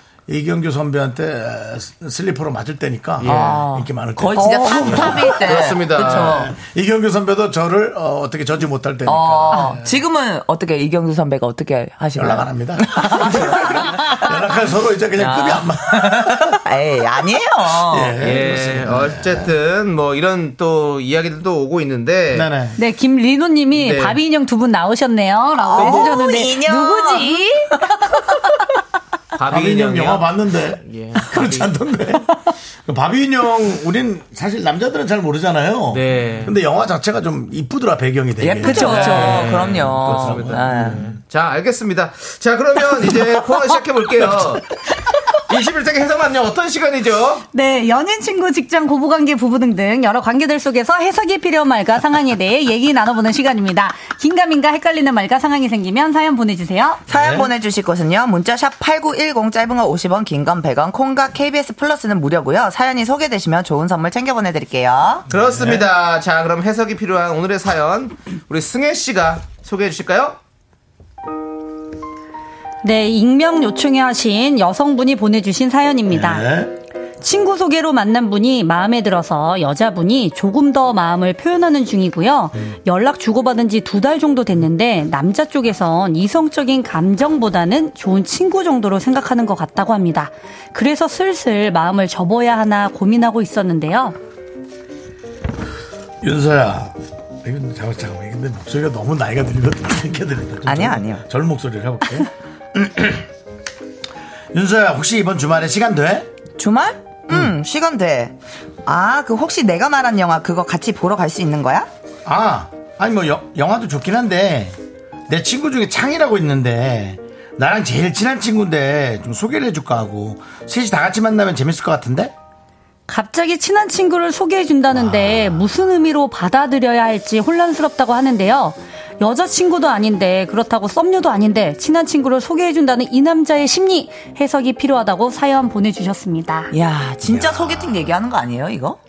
이경규 선배한테 슬리퍼로 맞을 때니까 예, 인기 많을 때. 아. 어. 예, 거의 진짜 탑탑일 때. 그렇습니다. 그쵸. 이경규 선배도 저를 어, 떻게 저지 못할 때니까 어, 지금은 어떻게 이경수 선배가 어떻게 그러니까. 하시나요? 연락 안 합니다. 연락할 서로 이제 그냥 급이 안 맞. 에이, 아니에요. 네, 예, 어쨌든 뭐 이런 또 이야기들도 오고 있는데 네네. 네, 김리노님이 네. 바비 인형 두 분 나오셨네요. 라고 해주셨는데. 인형. 누구지? 바비인형 인형이요? 영화 봤는데 예, 그렇지 않던데. 그 바비인형 우린 사실 남자들은 잘 모르잖아요. 네. 근데 영화 자체가 좀 이쁘더라 배경이 되게. 예, 그쵸, 그쵸. 어, 네. 그럼요. 아. 그렇습니다. 네. 자 알겠습니다 자 그러면 이제 코너 시작해 볼게요 21세기 해석만요 어떤 시간이죠? 네, 연인, 친구, 직장, 고부관계, 부부 등등 네, 여러 관계들 속에서 해석이 필요한 말과 상황에 대해 얘기 나눠보는 시간입니다. 긴가민가 헷갈리는 말과 상황이 생기면 사연 보내주세요. 사연 보내주실 것은요. 문자샵 8910 짧은 거 50원, 긴 건 100원, 콩과 KBS 플러스는 무료고요. 사연이 소개되시면 좋은 선물 챙겨 보내드릴게요. 네. 그렇습니다 자 그럼 해석이 필요한 오늘의 사연 우리 승혜 씨가 소개해 주실까요? 네, 익명 요청하신 여성분이 보내주신 사연입니다. 네. 친구 소개로 만난 분이 마음에 들어서 여자분이 조금 더 마음을 표현하는 중이고요. 연락 주고받은 지 두 달 정도 됐는데 남자 쪽에선 이성적인 감정보다는 좋은 친구 정도로 생각하는 것 같다고 합니다. 그래서 슬슬 마음을 접어야 하나 고민하고 있었는데요. 윤서야. 이건 잠깐 잠깐만. 근데 목소리가 너무 나이가 들거든. 이렇게 들린다. 좀 아니야, 젊은- 아니요. 젊은 목소리를 해볼게. 윤서야 혹시 이번 주말에 시간 돼? 주말? 음, 시간 돼. 아, 그 혹시 내가 말한 영화 그거 같이 보러 갈 수 있는 거야? 아, 아니 뭐 여- 영화도 좋긴 한데 내 친구 중에 창이라고 있는데 나랑 제일 친한 친구인데 좀 소개를 해줄까 하고 셋이 다 같이 만나면 재밌을 것 같은데? 갑자기 친한 친구를 소개해 아. 준다는데 무슨 의미로 받아들여야 할지 혼란스럽다고 하는데요. 여자친구도 아닌데 그렇다고 썸녀도 아닌데 친한 친구를 소개해 준다는 이 남자의 심리 해석이 필요하다고 사연 보내주셨습니다. 야, 진짜 소개팅 얘기하는 거 아니에요, 이거?